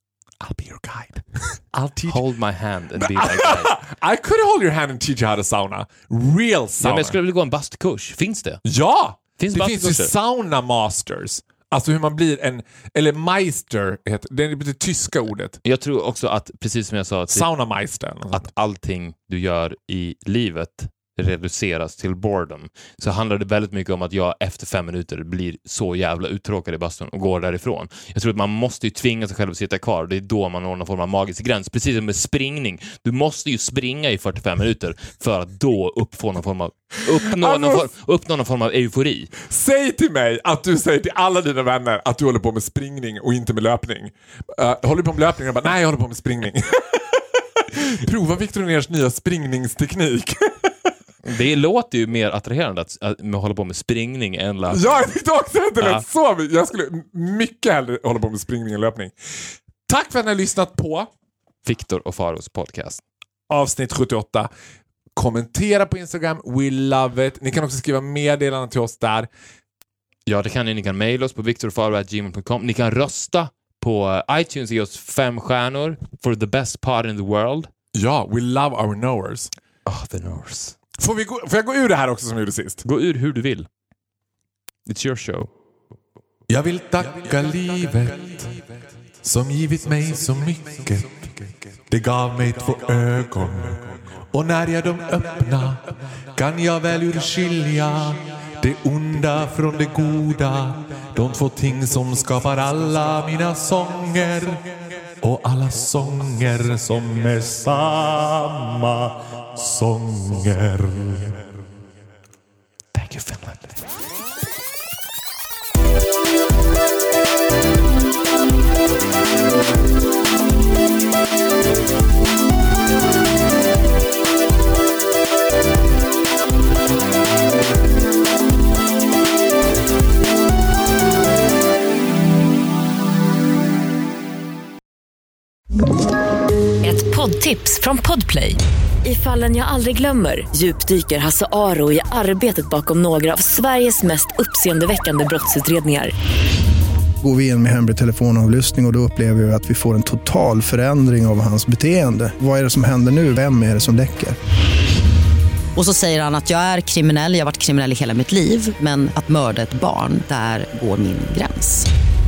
I'll be your guide. I'll teach. Hold my hand and be my guide. I could hold your hand and teach you how to sauna. Real Ja, sauna. men jag skulle vilja gå en bastukurs. Finns det? Ja! Finns det finns ju sauna masters. Alltså hur man blir en, eller meister, heter, det är det tyska ordet. Jag tror också att, precis som jag sa, att, Saunameister. att allting du gör i livet reduceras till boredom, så handlar det väldigt mycket om att jag efter fem minuter blir så jävla uttråkad i bastun och går därifrån. Jag tror att man måste ju tvinga sig själv att sitta kvar. Det är då man når någon form av magisk gräns. Precis som med springning. Du måste ju springa i 45 minuter för att då uppfå någon form av, uppnå, någon form, uppnå någon form av eufori. Säg till mig att du säger till alla dina vänner att du håller på med springning och inte med löpning. Uh, håller du på med löpning? Jag bara, nej jag håller på med springning. Prova Victor Ners nya springningsteknik. Det låter ju mer attraherande att, att, att hålla på med springning än löpning. ja, jag tyckte också att det lät Ja. så. Jag skulle mycket hellre hålla på med springning än löpning. Tack för att ni har lyssnat på Viktor och Faros podcast. avsnitt 78. Kommentera på Instagram, we love it. Ni kan också skriva meddelanden till oss där. Ja, det kan ni. Ni kan mejla oss på viktorfaro.gmail.com. Ni kan rösta på iTunes, ge oss fem stjärnor for the best part in the world. Ja, we love our knowers. Oh, the Norse. Får, vi gå, får jag gå ur det här också som vi gjorde sist? Gå ur hur du vill. It's your show. Jag vill tacka livet som givit mig så mycket. Det gav mig två ögon och när jag dem öppna kan jag väl urskilja det onda från det goda. De två ting som skapar alla mina sånger och alla sånger som är samma sånger. Poddtips från Podplay. I fallen jag aldrig glömmer djupdyker Hasse Aro i arbetet bakom några av Sveriges mest uppseendeväckande brottsutredningar. Går vi in med hemlig telefonavlyssning och, och då upplever vi att vi får en total förändring av hans beteende. Vad är det som händer nu? Vem är det som läcker? Och så säger han att jag är kriminell, jag har varit kriminell i hela mitt liv men att mörda ett barn, där går min gräns.